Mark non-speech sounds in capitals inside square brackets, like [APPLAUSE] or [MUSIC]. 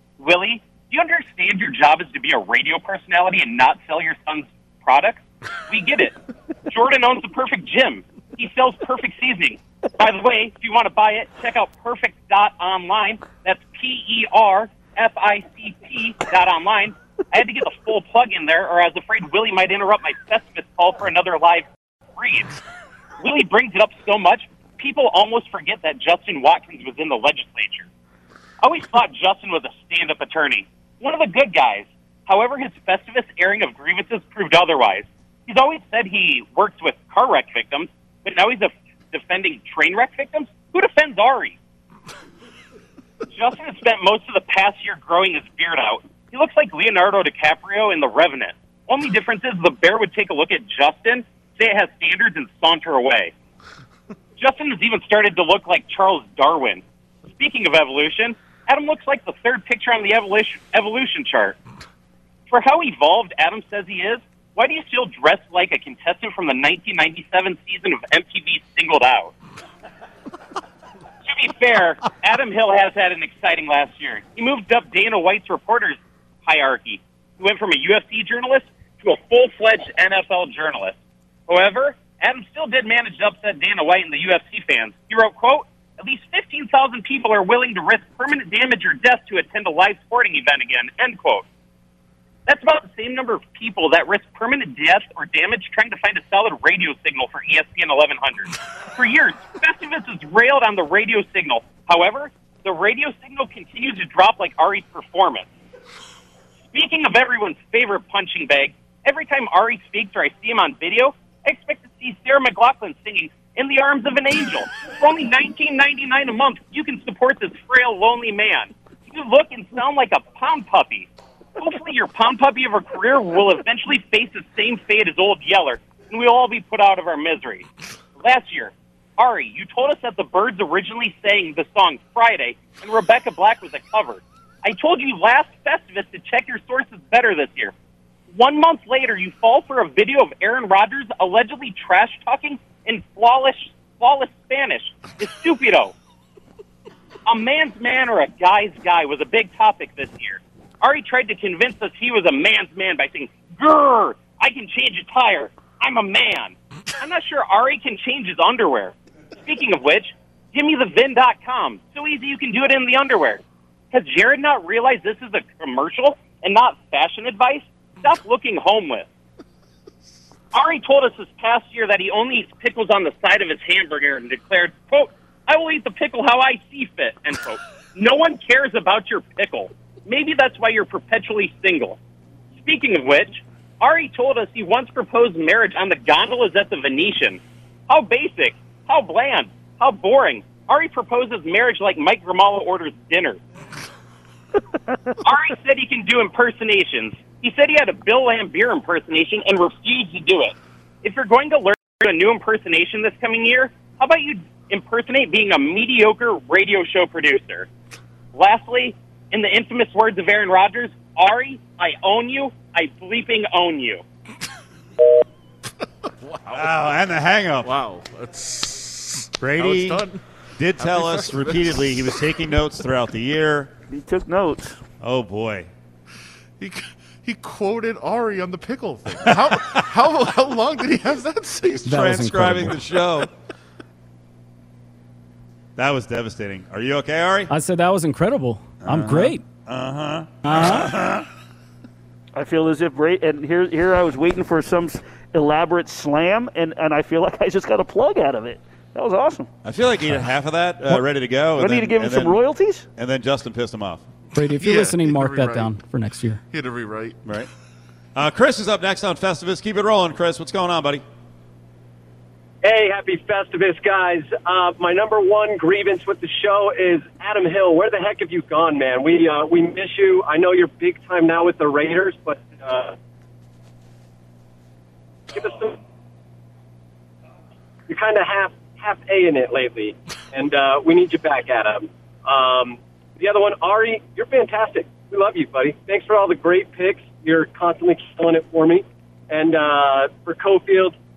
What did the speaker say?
Willie, do you understand your job is to be a radio personality and not sell your son's products? We get it. [LAUGHS] Jordan owns the perfect gym. He sells perfect seasoning. By the way, if you want to buy it, check out perfect.online. That's P E R F I C T dot online. I had to get the full plug in there, or I was afraid Willie might interrupt my Festivus call for another live read. Willie brings it up so much, people almost forget that Justin Watkins was in the legislature. I always thought Justin was a stand-up attorney, one of the good guys. However, his Festivus airing of grievances proved otherwise. He's always said he worked with car wreck victims, but now he's defending train wreck victims. Who defends Ari? [LAUGHS] Justin has spent most of the past year growing his beard out. He looks like Leonardo DiCaprio in The Revenant. Only difference is the bear would take a look at Justin, say it has standards, and saunter away. Justin has even started to look like Charles Darwin. Speaking of evolution, Adam looks like the third picture on the evolution, evolution chart. For how evolved Adam says he is, why do you still dress like a contestant from the 1997 season of MTV Singled Out? [LAUGHS] to be fair, Adam Hill has had an exciting last year. He moved up Dana White's reporters hierarchy. He went from a UFC journalist to a full-fledged NFL journalist. However, Adam still did manage to upset Dana White and the UFC fans. He wrote, quote, at least 15,000 people are willing to risk permanent damage or death to attend a live sporting event again, end quote. That's about the same number of people that risk permanent death or damage trying to find a solid radio signal for ESPN 1100. For years, Festivus has railed on the radio signal. However, the radio signal continues to drop like Ari's performance. Speaking of everyone's favorite punching bag, every time Ari speaks or I see him on video, I expect to see Sarah McLachlan singing "In the Arms of an Angel." For only $19.99 a month, you can support this frail, lonely man. You look and sound like a pound puppy. Hopefully, your pound puppy of a career will eventually face the same fate as Old Yeller, and we'll all be put out of our misery. Last year, Ari, you told us that the Birds originally sang the song Friday, and Rebecca Black was a cover. I told you last Festivus to check your sources better this year. One month later, you fall for a video of Aaron Rodgers allegedly trash talking in flawless, flawless Spanish. Estupido. A man's man or a guy's guy was a big topic this year. Ari tried to convince us he was a man's man by saying, Grr, I can change a tire. I'm a man. I'm not sure Ari can change his underwear. Speaking of which, give me the VIN.com. So easy you can do it in the underwear. Has Jared not realized this is a commercial and not fashion advice? Stop looking homeless. Ari told us this past year that he only eats pickles on the side of his hamburger and declared, quote, I will eat the pickle how I see fit, end quote. No one cares about your pickle. Maybe that's why you're perpetually single. Speaking of which, Ari told us he once proposed marriage on the gondolas at the Venetian. How basic, how bland, how boring. Ari proposes marriage like Mike Grimala orders dinner. [LAUGHS] Ari said he can do impersonations. He said he had a Bill Laimbeer impersonation and refused to do it. If you're going to learn a new impersonation this coming year, how about you impersonate being a mediocre radio show producer? Lastly, in the infamous words of Aaron Rodgers, Ari, I own you. I bleeping own you. Wow, and the hang up. Wow, that's Brady Now did tell Happy us Festivus. repeatedly he was taking notes throughout the year. He took notes. Oh boy. He he quoted Ari on the pickle thing. How how how long did he have that? He's That transcribing the show. That was devastating. Are you okay, Ari? I said that was incredible. I'm great. Uh huh. Uh-huh. I feel as if Bra- and here here I was waiting for some elaborate slam, and, and I feel like I just got a plug out of it. That was awesome. I feel like he had half of that uh, ready to go. I need then- to give him and some then- royalties? And then Justin pissed him off. Brady, if you're Yeah, listening, mark that down for next year. He had to rewrite. Right. Uh, Chris is up next on Festivus. Keep it rolling, Chris. What's going on, buddy? Hey, happy Festivus, guys. Uh, my number one grievance with the show is Adam Hill. Where the heck have you gone, man? We uh, we miss you. I know you're big time now with the Raiders, but uh, give us some. You're kind of half half A in it lately, and uh, we need you back, Adam. Um, the other one, Ari, you're fantastic. We love you, buddy. Thanks for all the great picks. You're constantly killing it for me. And uh, for Cofield,